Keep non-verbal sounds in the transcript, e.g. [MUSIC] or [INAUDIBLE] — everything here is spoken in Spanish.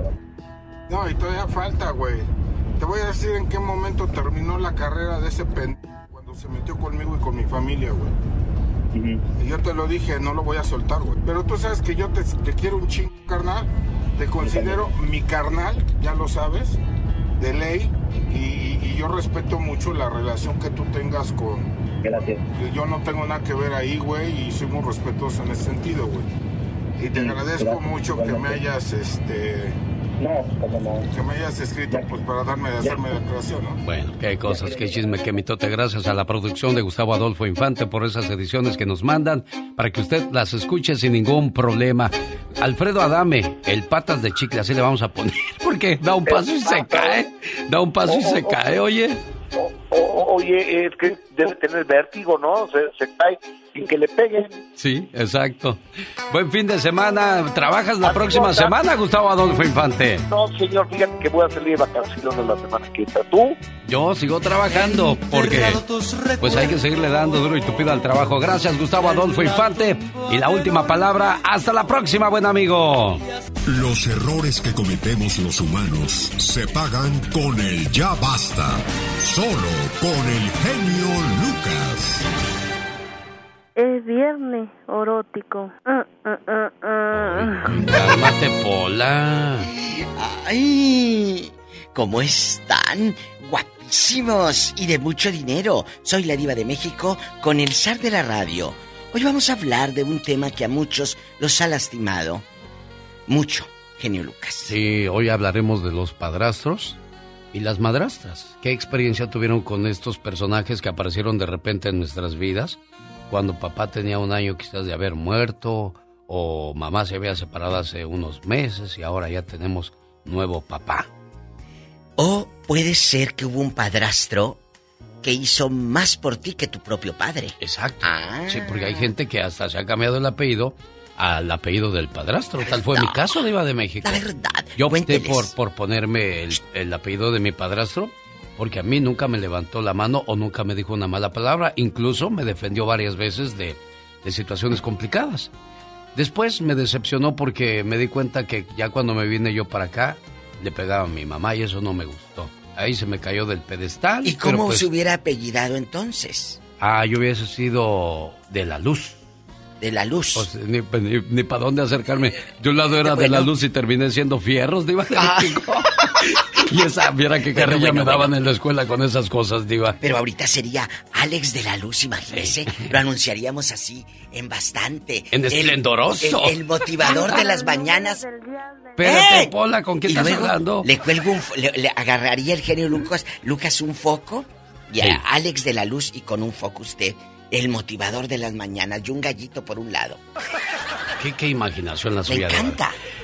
No, y todavía falta, güey. Te voy a decir en qué momento terminó la carrera de ese pen... Cuando se metió conmigo y con mi familia, güey. Y yo te lo dije, no lo voy a soltar, güey. Pero tú sabes que yo te, te quiero un chingo, carnal. Te considero mi carnal, ya lo sabes, de ley. Y, y yo respeto mucho la relación que tú tengas con... Gracias. Yo no tengo nada que ver ahí, güey, y soy muy respetuoso en ese sentido, güey. Y te Sí, agradezco gracias, mucho que me hayas, este... Que me hayas escrito, pues, para darme, hacerme la declaración, ¿no? Bueno, qué cosas, qué chisme, qué mitote. Gracias a la producción de Gustavo Adolfo Infante por esas ediciones que nos mandan para que usted las escuche sin ningún problema. Alfredo Adame, el patas de chicle, así le vamos a poner, [LAUGHS] porque da un paso y se cae. Da un paso y se [LAUGHS] cae, oye. O- o- oye, es que debe tener vértigo, ¿no? Se, se cae sin que le peguen. Sí, exacto. Buen fin de semana. ¿Trabajas la próxima semana, Gustavo Adolfo Infante? No, señor, fíjate que voy a salir de vacaciones la semana que entra. ¿Tú? Yo sigo trabajando porque pues hay que seguirle dando duro y tupido al trabajo. Gracias, Gustavo Adolfo Infante. Y la última palabra, hasta la próxima, buen amigo. Los errores que cometemos los humanos se pagan con el ya basta. Solo con el genio Lucas. Es viernes erótico. Ah, ah, ah, ah. Cálmate, Pola. ¡Ay! ¿Cómo están? Guapísimos y de mucho dinero. Soy la diva de México con el zar de la radio. Hoy vamos a hablar de un tema que a muchos los ha lastimado. Mucho, genio Lucas. Sí, hoy hablaremos de los padrastros y las madrastras. ¿Qué experiencia tuvieron con estos personajes que aparecieron de repente en nuestras vidas? Cuando papá tenía un año quizás de haber muerto o mamá se había separado hace unos meses y ahora ya tenemos nuevo papá. O puede ser que hubo un padrastro que hizo más por ti que tu propio padre. Exacto. Sí, porque hay gente que hasta se ha cambiado el apellido al apellido del padrastro. Tal fue mi caso, Diva de México. La verdad. Yo opté por, por ponerme el, el apellido de mi padrastro porque a mí nunca me levantó la mano o nunca me dijo una mala palabra. Incluso me defendió varias veces de, de situaciones complicadas. Después me decepcionó porque me di cuenta que ya cuando me vine yo para acá, le pegaba a mi mamá y eso no me gustó. Ahí se me cayó del pedestal. ¿Y cómo pues, se hubiera apellidado entonces? Ah, yo hubiese sido de la luz. De la luz. Pues, ni, para dónde acercarme. De un lado era de la luz y terminé siendo fierros, Diva Ah. [LAUGHS] Y esa, viera qué carrilla bueno, me daban en la escuela con esas cosas, Diva. Pero ahorita sería Alex de la Luz, imagínese. Lo anunciaríamos así, en bastante. En El- esplendoroso. El, el motivador de las mañanas. Espérate, ¡Eh! Pola, ¿con quién Y estás luego hablando? Le cuelgo un, le, le agarraría el genio Lucas, Lucas un foco y a Sí. Alex de la Luz y con un foco usted, el motivador de las mañanas y un gallito por un lado. ¿Qué, qué imaginación la Me suya. Diva. encanta.